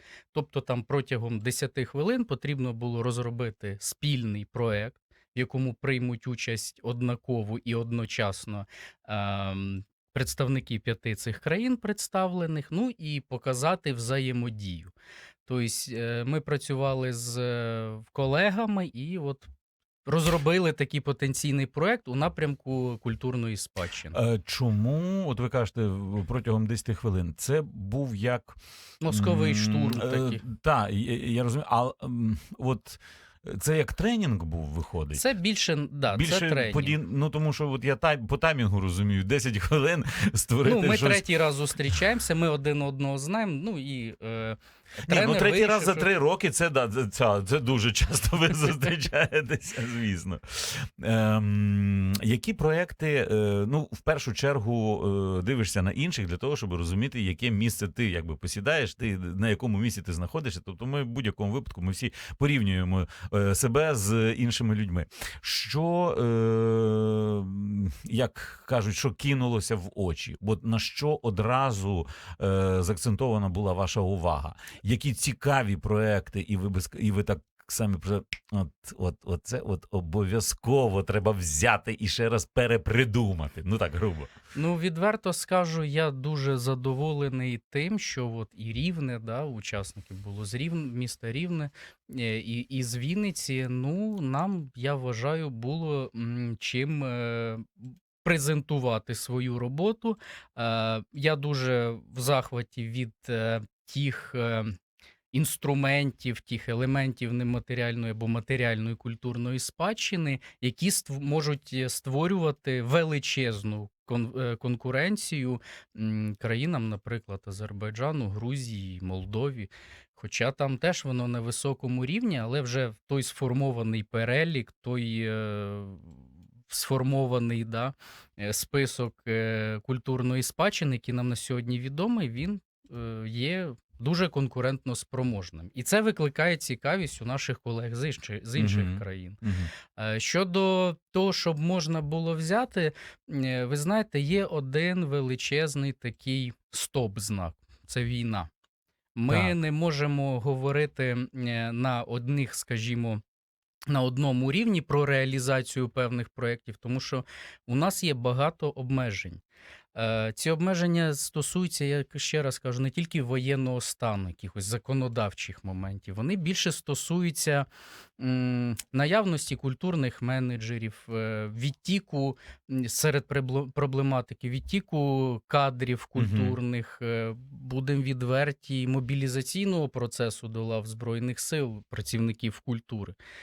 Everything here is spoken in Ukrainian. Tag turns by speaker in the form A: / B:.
A: Тобто, там протягом 10 хвилин потрібно було розробити спільний проект, в якому приймуть участь однаково і одночасно ем, представники п'яти цих країн представлених, ну і показати взаємодію. Тобто, е, ми працювали з е, колегами і от розробили такий потенційний проект у напрямку культурної спадщини.
B: Е, чому, от ви кажете, протягом 10 хвилин, це був як
A: Мозковий штурм такий.
B: Так, я, розумію. А от Це як тренінг був, виходить.
A: Це більше, да,
B: Більше
A: це тренінг.
B: поді... ну тому що от я тай... по таймінгу розумію, 10 хвилин створити
A: Ну, ми
B: щось.
A: третій раз зустрічаємося, ми один одного знаємо. Ну і е,
B: Ні, ну третій раз за три роки це да, це, це, дуже часто ви зустрічаєтеся, звісно. Ем, які проекти, е, ну, в першу чергу, е, дивишся на інших для того, щоб розуміти, яке місце ти якби посідаєш, ти на якому місці ти знаходишся. Тобто, ми в будь-якому випадку ми всі порівнюємо е, себе з іншими людьми. Що, е, як кажуть, що кинулося в очі? От на що одразу е, заакцентована була ваша увага? Які цікаві проекти, і ви без і ви так самі про от, от, от це от обов'язково треба взяти і ще раз перепридумати. Ну так грубо.
A: Ну, відверто скажу, я дуже задоволений тим, що от і Рівне, да, учасників було з Рівне, міста Рівне, е, і, і з Вінниці. Ну, нам, я вважаю, було чим е, презентувати свою роботу. Е, я дуже в захваті від тих. Е, Інструментів, тих елементів нематеріальної або матеріальної культурної спадщини, які можуть е, створювати величезну е, конкуренцію країнам, наприклад, Азербайджану, Грузії, Молдові. Хоча там теж воно на високому рівні, але вже той сформований перелік, той сформований да, список культурної спадщини, який нам на сьогодні відомий, він є дуже конкурентно спроможним. І це викликає цікавість у наших колег з інших, з інших
B: Мгм.
A: країн.
B: Угу.
A: Е, Щодо того, щоб можна було взяти, е, ви знаєте, є один величезний такий стоп-знак це війна. Ми
B: Так.
A: не можемо говорити е, на одних, скажімо, на одному рівні про реалізацію певних проєктів, тому що у нас є багато обмежень. Е, Ці обмеження стосуються, я ще раз кажу, не тільки воєнного стану, якихось законодавчих моментів. Вони більше стосуються м, наявності культурних менеджерів, е, відтіку серед проблематики, відтіку кадрів культурних, е, будемо відверті, мобілізаційного процесу до лав Збройних сил працівників культури.